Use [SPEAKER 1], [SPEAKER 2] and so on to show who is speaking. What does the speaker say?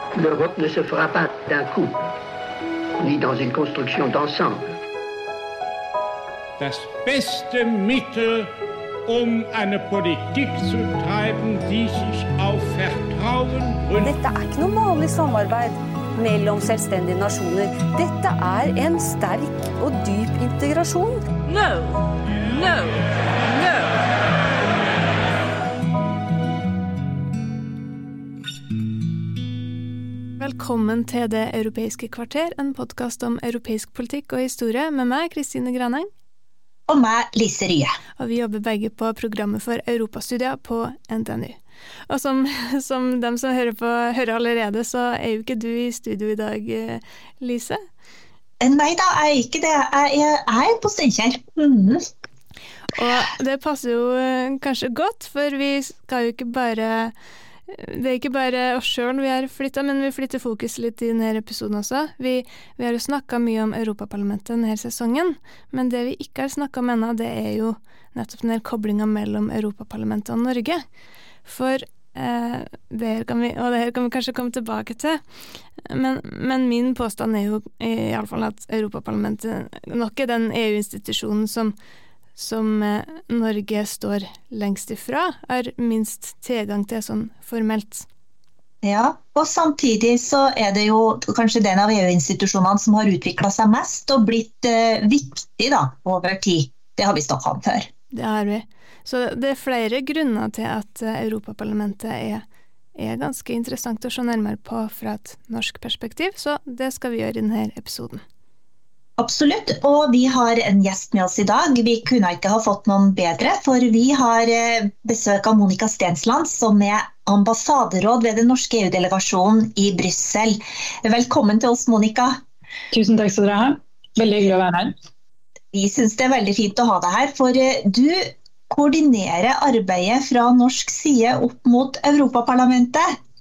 [SPEAKER 1] L'Europe ne se fera pas d'un coup, ni dans une construction d'ensemble.
[SPEAKER 2] Das beste Mittel, um eine Politik zu treiben, die sich auf Vertrauen gründet.
[SPEAKER 3] Dette er ikke noe vanlig samarbeid mellom selvstendige nasjoner. Dette er en sterk og dyp integrasjon.
[SPEAKER 4] No, no,
[SPEAKER 5] Velkommen til Det europeiske kvarter, en podkast om europeisk politikk og historie med meg, Kristine Graneng.
[SPEAKER 6] Og meg, Lise Rye.
[SPEAKER 5] Og vi jobber begge på programmet for europastudier på NTNU. Og som, som dem som hører på, hører allerede, så er jo ikke du i studio i dag, eh, Lise?
[SPEAKER 6] Nei da, jeg er ikke det. Jeg er, jeg er på Steinkjer. Mm.
[SPEAKER 5] Og det passer jo eh, kanskje godt, for vi skal jo ikke bare det er ikke bare oss sjøl vi har flytta, men vi flytter fokus litt i denne episoden også. Vi, vi har jo snakka mye om Europaparlamentet denne sesongen, men det vi ikke har snakka om ennå, det er jo nettopp den koblinga mellom Europaparlamentet og Norge. For eh, det kan vi, og det her kan vi kanskje komme tilbake til, men, men min påstand er jo iallfall at Europaparlamentet nok er den EU-institusjonen som som eh, Norge står lengst ifra, har minst tilgang til sånn formelt.
[SPEAKER 6] Ja, og samtidig så er det jo kanskje den av EU-institusjonene som har utvikla seg mest og blitt eh, viktig da, over tid. Det har vi snakka om før.
[SPEAKER 5] Det har vi. Så det er flere grunner til at eh, Europaparlamentet er, er ganske interessant å se nærmere på fra et norsk perspektiv, så det skal vi gjøre i denne episoden.
[SPEAKER 6] Absolutt, og vi har en gjest med oss i dag. Vi kunne ikke ha fått noen bedre, for vi har eh, besøk av Monica Stensland, som er ambassaderåd ved den norske EU-delegasjonen i Brussel. Velkommen til oss, Monica.
[SPEAKER 7] Tusen takk skal dere ha. Veldig hyggelig å være her.
[SPEAKER 6] Vi syns det er veldig fint å ha deg her, for eh, du koordinerer arbeidet fra norsk side opp mot Europaparlamentet.